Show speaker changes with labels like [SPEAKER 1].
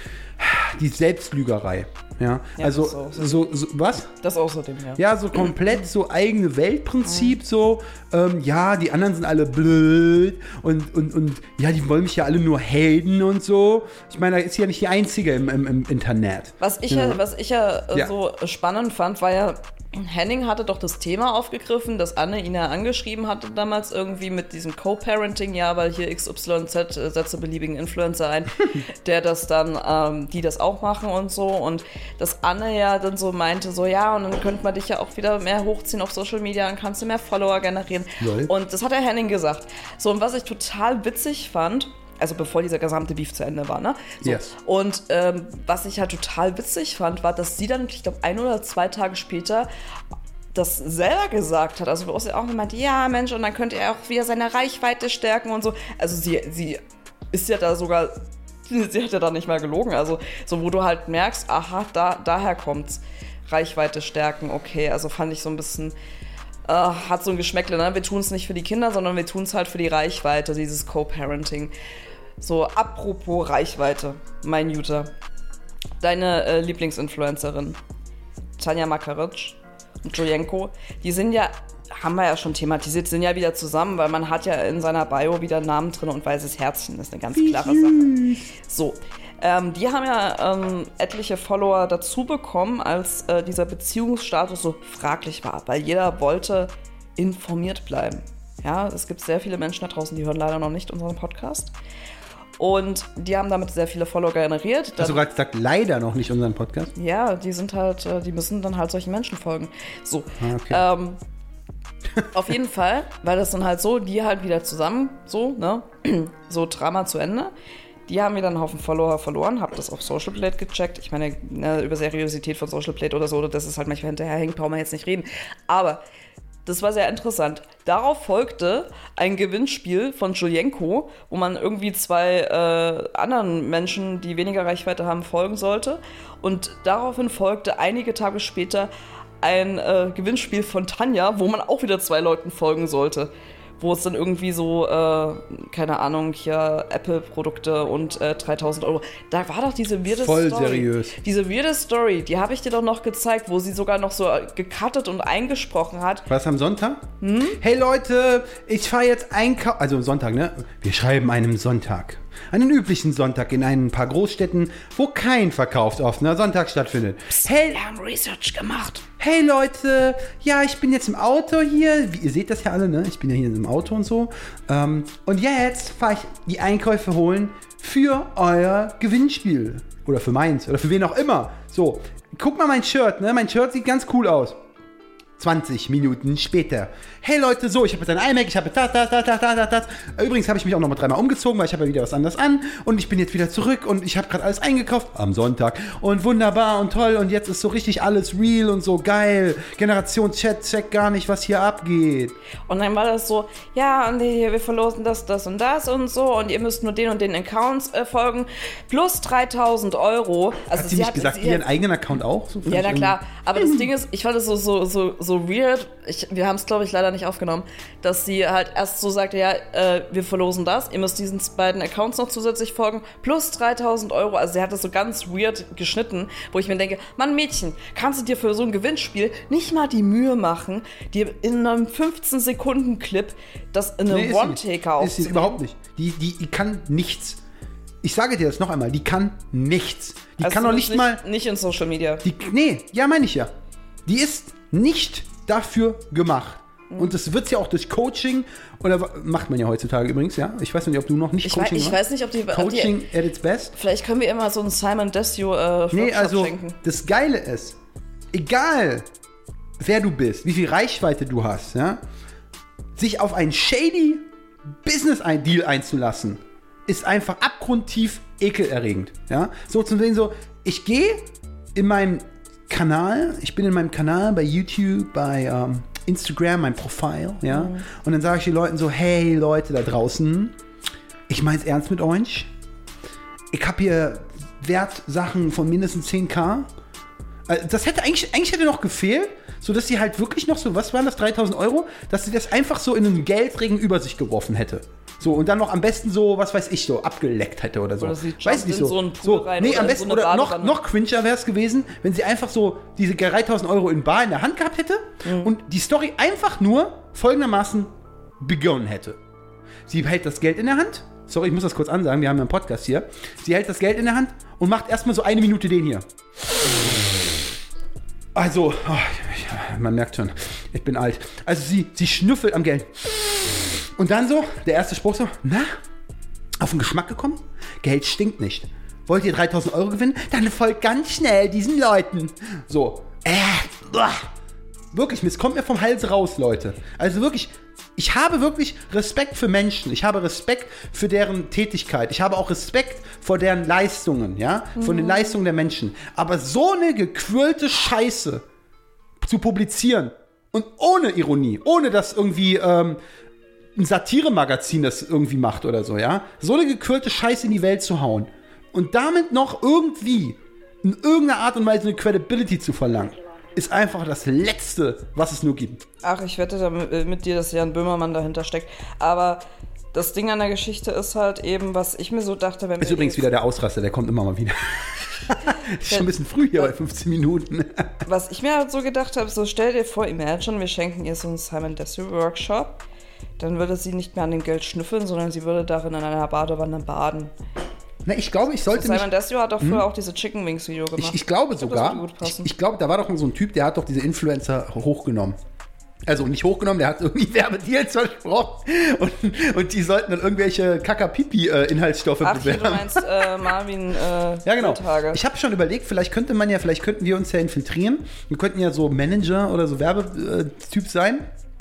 [SPEAKER 1] die Selbstlügerei. Ja,
[SPEAKER 2] Ja,
[SPEAKER 1] also
[SPEAKER 2] so.
[SPEAKER 1] so, so, was?
[SPEAKER 2] Das außerdem, ja.
[SPEAKER 1] Ja, so komplett so eigene Weltprinzip, so, ähm, ja, die anderen sind alle blöd und, und, und ja, die wollen mich ja alle nur Helden und so. Ich meine, da ist ja nicht die Einzige im, im, im Internet.
[SPEAKER 2] Was ich ja, was ich ja, äh,
[SPEAKER 1] Ja.
[SPEAKER 2] so spannend fand, war ja, Henning hatte doch das Thema aufgegriffen, dass Anne ihn ja angeschrieben hatte damals irgendwie mit diesem Co-Parenting, ja, weil hier XYZ äh, setze beliebigen Influencer ein, der das dann, ähm, die das auch machen und so. Und dass Anne ja dann so meinte, so ja, und dann könnte man dich ja auch wieder mehr hochziehen auf Social Media, dann kannst du mehr Follower generieren.
[SPEAKER 1] Lol.
[SPEAKER 2] Und das hat der Henning gesagt. So, und was ich total witzig fand, also bevor dieser gesamte Beef zu Ende war, ne? So.
[SPEAKER 1] Yes.
[SPEAKER 2] Und ähm, was ich halt total witzig fand, war, dass sie dann, ich glaube, ein oder zwei Tage später das selber gesagt hat. Also wo sie auch gemeint, ja Mensch, und dann könnte er auch wieder seine Reichweite stärken und so. Also sie, sie ist ja da sogar, sie hat ja da nicht mal gelogen. Also so, wo du halt merkst, aha, da, daher kommt's. Reichweite stärken, okay. Also fand ich so ein bisschen, äh, hat so ein Geschmäckle, ne? Wir tun es nicht für die Kinder, sondern wir tun es halt für die Reichweite, dieses Co-Parenting. So, apropos Reichweite, mein Jutta. Deine äh, Lieblingsinfluencerin, Tanja Makaric und Jojenko, die sind ja, haben wir ja schon thematisiert, sind ja wieder zusammen, weil man hat ja in seiner Bio wieder einen Namen drin und weißes Herzchen. Das ist eine ganz klare Sache. So. Ähm, die haben ja ähm, etliche Follower dazu bekommen, als äh, dieser Beziehungsstatus so fraglich war, weil jeder wollte informiert bleiben. Ja, es gibt sehr viele Menschen da draußen, die hören leider noch nicht unseren Podcast. Und die haben damit sehr viele Follower generiert.
[SPEAKER 1] Hast du gerade gesagt, leider noch nicht unseren Podcast?
[SPEAKER 2] Ja, die sind halt, äh, die müssen dann halt solchen Menschen folgen. So.
[SPEAKER 1] Ah, okay.
[SPEAKER 2] Ähm, auf jeden Fall, weil das dann halt so, die halt wieder zusammen, so, ne? So Drama zu Ende. Die haben wieder einen Haufen Follower verloren, hab das auf Social Plate gecheckt. Ich meine, ne, über Seriosität von Social Plate oder so, das ist halt manchmal hinterherhängt, brauchen wir jetzt nicht reden. Aber das war sehr interessant. Darauf folgte ein Gewinnspiel von Julienko, wo man irgendwie zwei äh, anderen Menschen, die weniger Reichweite haben, folgen sollte. Und daraufhin folgte einige Tage später ein äh, Gewinnspiel von Tanja, wo man auch wieder zwei Leuten folgen sollte. Wo es dann irgendwie so, äh, keine Ahnung, hier Apple-Produkte und äh, 3000 Euro. Da war doch diese weirde
[SPEAKER 1] Voll
[SPEAKER 2] Story.
[SPEAKER 1] seriös.
[SPEAKER 2] Diese weirde Story, die habe ich dir doch noch gezeigt, wo sie sogar noch so gecuttet und eingesprochen hat.
[SPEAKER 1] Was am Sonntag?
[SPEAKER 2] Hm?
[SPEAKER 1] Hey Leute, ich fahre jetzt einkaufen. Also Sonntag, ne? Wir schreiben einen Sonntag. Einen üblichen Sonntag in ein paar Großstädten, wo kein verkaufsoffener Sonntag stattfindet. Hey,
[SPEAKER 2] Wir haben Research gemacht.
[SPEAKER 1] hey Leute, ja, ich bin jetzt im Auto hier. Wie, ihr seht das ja alle, ne? Ich bin ja hier im Auto und so. Ähm, und jetzt fahre ich die Einkäufe holen für euer Gewinnspiel. Oder für meins. Oder für wen auch immer. So, guck mal mein Shirt, ne? Mein Shirt sieht ganz cool aus. 20 Minuten später. Hey Leute, so, ich habe jetzt ein iMac, ich habe das, das, das, das, das, das. Übrigens habe ich mich auch noch mal dreimal umgezogen, weil ich habe ja wieder was anderes an. Und ich bin jetzt wieder zurück und ich habe gerade alles eingekauft am Sonntag. Und wunderbar und toll. Und jetzt ist so richtig alles real und so geil. Generation Chat checkt gar nicht, was hier abgeht.
[SPEAKER 2] Und dann war das so, ja, und wir verlosen das, das und das und so und ihr müsst nur den und den Accounts äh, folgen. Plus 3000 Euro. Also
[SPEAKER 1] Hat sie nicht gesagt,
[SPEAKER 2] sie
[SPEAKER 1] ihren
[SPEAKER 2] hat-
[SPEAKER 1] eigenen Account auch? So
[SPEAKER 2] Ja, na klar. Aber das Ding ist, ich fand es so, so, so, so weird. Ich, wir haben es, glaube ich, leider nicht aufgenommen, dass sie halt erst so sagte, ja, äh, wir verlosen das. Ihr müsst diesen beiden Accounts noch zusätzlich folgen. Plus 3000 Euro. Also sie hat das so ganz weird geschnitten, wo ich mir denke, Mann, Mädchen, kannst du dir für so ein Gewinnspiel nicht mal die Mühe machen, dir in einem 15-Sekunden-Clip das in
[SPEAKER 1] Nee,
[SPEAKER 2] einem
[SPEAKER 1] sie
[SPEAKER 2] One-Taker
[SPEAKER 1] nicht. Ist sie
[SPEAKER 2] aufzunehmen?
[SPEAKER 1] überhaupt nicht. Die, die, die kann nichts. Ich sage dir das noch einmal, die kann nichts. Die
[SPEAKER 2] Also
[SPEAKER 1] kann noch
[SPEAKER 2] zumindest
[SPEAKER 1] nicht mal.
[SPEAKER 2] Nicht in Social Media.
[SPEAKER 1] Die, nee, ja, meine ich ja. Die ist nicht dafür gemacht. Und das wird ja auch durch Coaching, oder macht man ja heutzutage übrigens, ja. Ich weiß nicht, ob du noch nicht
[SPEAKER 2] Ich, weiß,
[SPEAKER 1] Coaching
[SPEAKER 2] ich
[SPEAKER 1] machst.
[SPEAKER 2] weiß nicht, ob die, ob die
[SPEAKER 1] Coaching at its best.
[SPEAKER 2] Vielleicht können wir immer so einen Simon Desue äh,
[SPEAKER 1] Nee, also
[SPEAKER 2] schenken.
[SPEAKER 1] das Geile ist, egal wer du bist, wie viel Reichweite du hast, ja, sich auf einen shady Business-Deal einzulassen, ist einfach abgrundtief ekelerregend. Ja? So zum Sehen so, ich gehe in meinem Kanal, ich bin in meinem Kanal bei YouTube, bei ähm, Instagram, mein Profil, ja, und dann sage ich den Leuten so, hey Leute da draußen, ich mein's ernst mit euch, ich habe hier Wertsachen von mindestens 10k. Äh, Das hätte eigentlich, eigentlich hätte noch gefehlt, so dass sie halt wirklich noch so, was waren das, 3000 Euro, dass sie das einfach so in einen Geldregen über sich geworfen hätte. So, und dann noch am besten so, was weiß ich, so abgeleckt hätte oder so.
[SPEAKER 2] Oder sie
[SPEAKER 1] weiß nicht
[SPEAKER 2] in so einen Pool rein
[SPEAKER 1] nee, am besten,
[SPEAKER 2] so
[SPEAKER 1] oder noch, noch cringer wäre es gewesen, wenn sie einfach so diese 3000 Euro in Bar in der Hand gehabt hätte
[SPEAKER 2] Mhm.
[SPEAKER 1] und die Story einfach nur folgendermaßen begonnen hätte. Sie hält das Geld in der Hand. Sorry, ich muss das kurz ansagen, wir haben ja einen Podcast hier. Sie hält das Geld in der Hand und macht erstmal so eine Minute den hier. Also, oh, man merkt schon, ich bin alt. Also sie, sie schnüffelt am Geld. Und dann so, der erste Spruch so, na, auf den Geschmack gekommen? Geld stinkt nicht. Wollt ihr 3000 Euro gewinnen? Dann folgt ganz schnell diesen Leuten. So, äh, uah. Wirklich, es kommt mir vom Hals raus, Leute. Also wirklich, ich habe wirklich Respekt für Menschen. Ich habe Respekt für deren Tätigkeit. Ich habe auch Respekt vor deren Leistungen, ja? Von den Leistungen der Menschen. Aber so eine gequirlte Scheiße zu publizieren und ohne Ironie, ohne dass irgendwie ähm, ein Satiremagazin das irgendwie macht oder so, ja? So eine gequirlte Scheiße in die Welt zu hauen und damit noch irgendwie in irgendeiner Art und Weise eine Credibility zu verlangen, ist einfach das Letzte, was es nur gibt.
[SPEAKER 2] Ach, ich wette da mit, äh, mit dir, dass Jan Böhmermann dahinter steckt. Aber das Ding an der Geschichte ist halt eben, was ich mir so dachte, wenn
[SPEAKER 1] Ist übrigens wieder der Ausraster, der kommt immer mal wieder. ist schon ein bisschen früh hier bei 15 Minuten.
[SPEAKER 2] Was ich mir halt so gedacht habe, so stell dir vor, imagine, wir schenken ihr so einen Simon Desue Workshop. Dann würde sie nicht mehr an dem Geld schnüffeln, sondern sie würde darin in einer Badewanne baden.
[SPEAKER 1] Na, ich glaube, ich sollte mich
[SPEAKER 2] Simon Desue hat doch früher auch diese Chicken Wings Video gemacht.
[SPEAKER 1] Ich, ich glaube
[SPEAKER 2] glaub, das
[SPEAKER 1] sogar, ich, ich glaube, da war doch so ein Typ, der hat doch diese Influencer hochgenommen. Also nicht hochgenommen, der hat irgendwie Werbedeals versprochen und, und die sollten dann irgendwelche Kakapipi-Inhaltsstoffe
[SPEAKER 2] Ach, hier, du
[SPEAKER 1] bewerben.
[SPEAKER 2] meinst äh, Marvin äh,
[SPEAKER 1] Ja, genau.
[SPEAKER 2] Tage.
[SPEAKER 1] Ich habe schon überlegt, vielleicht könnte man ja, vielleicht könnten wir uns ja infiltrieren. Wir könnten ja so Manager oder so Werbetyp sein